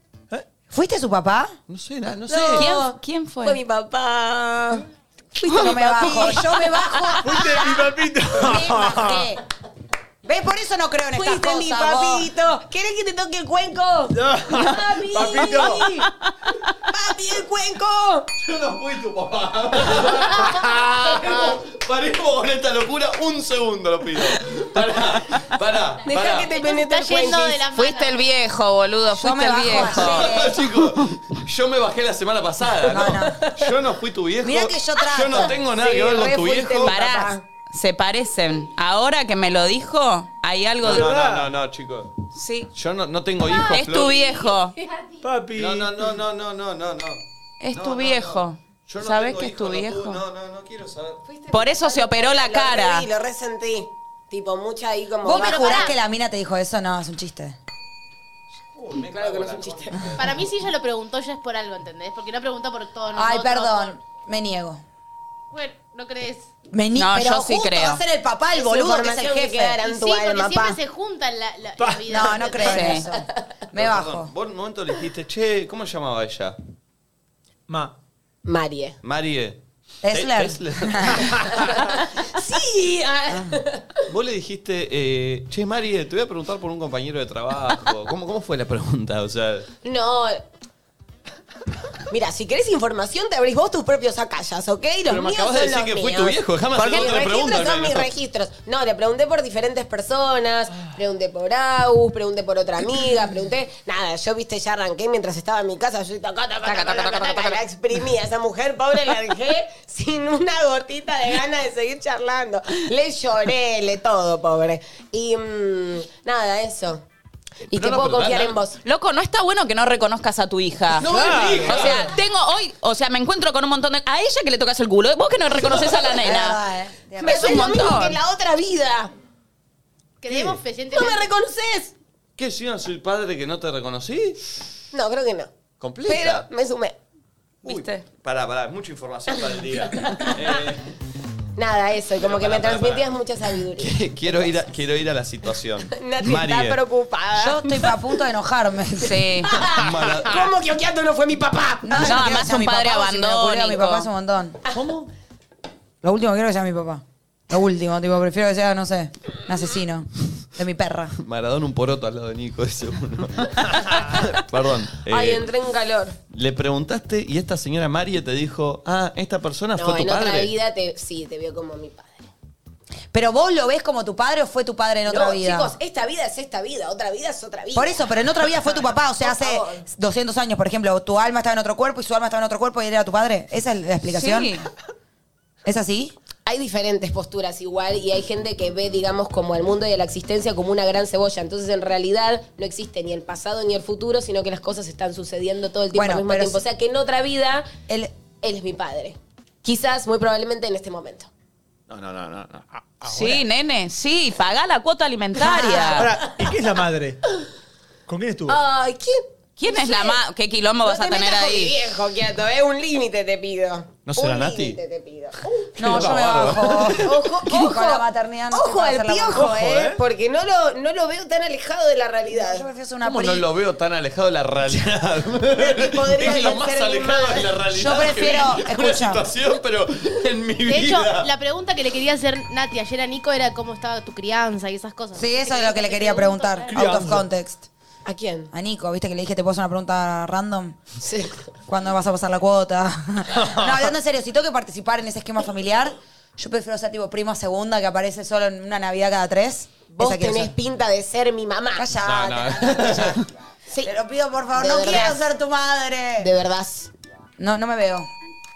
¿Fuiste su papá? No sé, na- no sé. No, ¿Quién- quién fue? Fue mi papá. Fuiste no me bajo. Yo me bajo. Fuiste mi papito. Me bajé. ¿Ves? Por eso no creo en estas Fuiste cosas. mi vos. papito. ¿Querés que te toque el cuenco? ¡Papi! Papito. ¡Papi, el cuenco! Yo no fui tu papá. Paremos con esta locura un segundo, lo pido. Pará, pará, Deja pará. que te penetre el está yendo cuenquis. de la mano. Fuiste el viejo, boludo. Fuiste me el bajo viejo. ayer. Chicos, yo me bajé la semana pasada. No, Yo no fui tu viejo. Mirá que yo trato. Yo no tengo nada Sí, que ver con re tu fuiste viejo. mi papá. Pará. Se parecen. Ahora que me lo dijo, hay algo No, de. no, no, no, no, chicos. Sí. Yo no, no tengo hijos. Es tu Flor. viejo. Papi. No, no, no, no, no, no, no. no. Es No, tu no, viejo. no. Yo no ¿Sabés tengo que es tu hijos, no viejo? tuve- No, no, no quiero saber. Por eso se operó la Lo cara. reí, lo resentí. Tipo, mucha ahí como. ¿Vos me bajo. jurás que la mina te dijo eso? No, es un chiste. Claro que no es un chiste. Para mí si ella lo preguntó ya es por algo, ¿entendés? Porque no preguntó por todo Ay, nosotros, perdón. por- Me niego. Bueno, ¿no crees? Me niego. No, pero yo sí justo creo. va a ser el papá, el Es boludo, que es el información que jefe. queda Y Tanto sí, porque alma, siempre pa. se juntan la, la- la vida. No, no creo en Sí. eso. Me Pero, bajo. perdón, Vos en un momento le dijiste, che, ¿cómo se llamaba ella? Ma. Marie. Marie. Tesler. Tesler. Sí. ah. Vos le dijiste, eh, che, Marie, te voy a preguntar por un compañero de trabajo. ¿Cómo, cómo fue la pregunta? O sea, No. Mira, si querés información, te abrís vos tus propios acallas, ¿ok? Los Pero me míos acabas de son decir los que fui míos. tu viejo, dejame hacer Porque otra mis pregunta, registros son Nano. mis registros. No, le pregunté por diferentes personas, Ah. pregunté por Agus, pregunté por otra amiga, pregunté... Nada, yo, viste, ya arranqué mientras estaba en mi casa, yo taca, taca, taca, taca, taca, taca, la exprimí a esa mujer, pobre, la dejé sin una gotita de ganas de seguir charlando. Le lloré, le todo, pobre. Y mm, nada, eso. Y Pero que no, puedo pero confiar dale. en vos. Loco, no está bueno que no reconozcas a tu hija. no, es mi hija. O sea, tengo hoy, o sea, me encuentro con un montón de. A ella que le tocas el culo, vos que no reconoces a la nena. Ah, eh. Me es un lo mismo que montón. en la otra vida. Creemos feyentemente. ¿No me reconoces? ¿qué si no soy padre que no te reconocí? No, creo que no. Completa. Pero me sumé. Uy, ¿Viste? Pará, pará, mucha información para el día. Eh, Nada, eso. Y Pero como que me pará, pará, transmitías pará. mucha sabiduría. quiero, ir a, quiero ir a la situación. eh, Nati Marie, está preocupada. Yo estoy pa' a punto de enojarme. Sí. Mara- ¿Cómo que Okiato no fue mi papá? No, yo No, quiero que además un sea Ah, mi papá, padre o si me lo ocurrió, Mi abandónico. papá es un montón. ¿Cómo? Lo último que quiero que sea mi papá. Lo último, tipo, prefiero que sea, no sé, un asesino de mi perra. Maradona un poroto al lado de Nico, ese uno. Perdón. eh, Ay, entré en calor. Le preguntaste y esta señora Marie te dijo, ah, esta persona No, fue tu en padre. otra vida te, sí, te vio como mi padre. ¿Pero vos lo ves como tu padre o fue tu padre en otra no, vida? chicos, esta vida es esta vida. Otra vida es otra vida. Por eso, pero en otra vida fue tu papá, o sea, Por hace favor. 200 años, por ejemplo, tu alma estaba en otro cuerpo y su alma estaba en otro cuerpo y él era tu padre. ¿Esa es la explicación? Sí. ¿Es así? Hay diferentes posturas igual y hay gente que ve, digamos, como al mundo y a la existencia como una gran cebolla. Entonces, en realidad, no existe ni el pasado ni el futuro, sino que las cosas están sucediendo todo el tiempo Bueno, al mismo pero tiempo. O si- sea, que en otra vida, Él, él es mi padre. Quizás, muy probablemente, en este momento. No, no, no, no. no. Ah, Sí, nene, sí, pagá la cuota alimentaria. Ahora, ¿y qué es la madre? ¿Con Uh. quién estuvo? Ay, ¿quién? ¿Quién es la sé. más? ¿Qué quilombo No vas a te tener metas con mi ahí? viejo, quieto, ¿eh? Un límite te pido. ¿No será Un Nati? límite te pido. no, yo me bárbaro. bajo. Ojo, Con ojo, la maternidad no se ojo puede al hacer la piojo, mamá. ¿eh? Porque no lo, no lo veo tan alejado de la realidad. Yo prefiero ser una ¿Cómo no pri- lo veo tan alejado de la realidad? Podría es lo más ser mi alejado madre. de la realidad. Yo prefiero- que vi. escucha. Una situación, pero en mi De hecho, vida. la pregunta que le quería hacer Nati ayer a Nico era cómo estaba tu crianza y esas cosas. Sí, eso Te es lo que le quería pregunto, preguntar, claro. out of context. ¿A quién? A Nico, ¿viste que le dije te puedo hacer una pregunta random? Sí. ¿Cuándo vas a pasar la cuota? no, hablando en serio, si tengo que participar en ese esquema familiar, yo prefiero ser tipo prima segunda que aparece solo en una Navidad cada tres. Vos Esa quiero tenés ser. pinta de ser mi mamá. Callate. Te lo pido, por favor, De no verdad. quiero ser tu madre. De verdad. No, no me veo.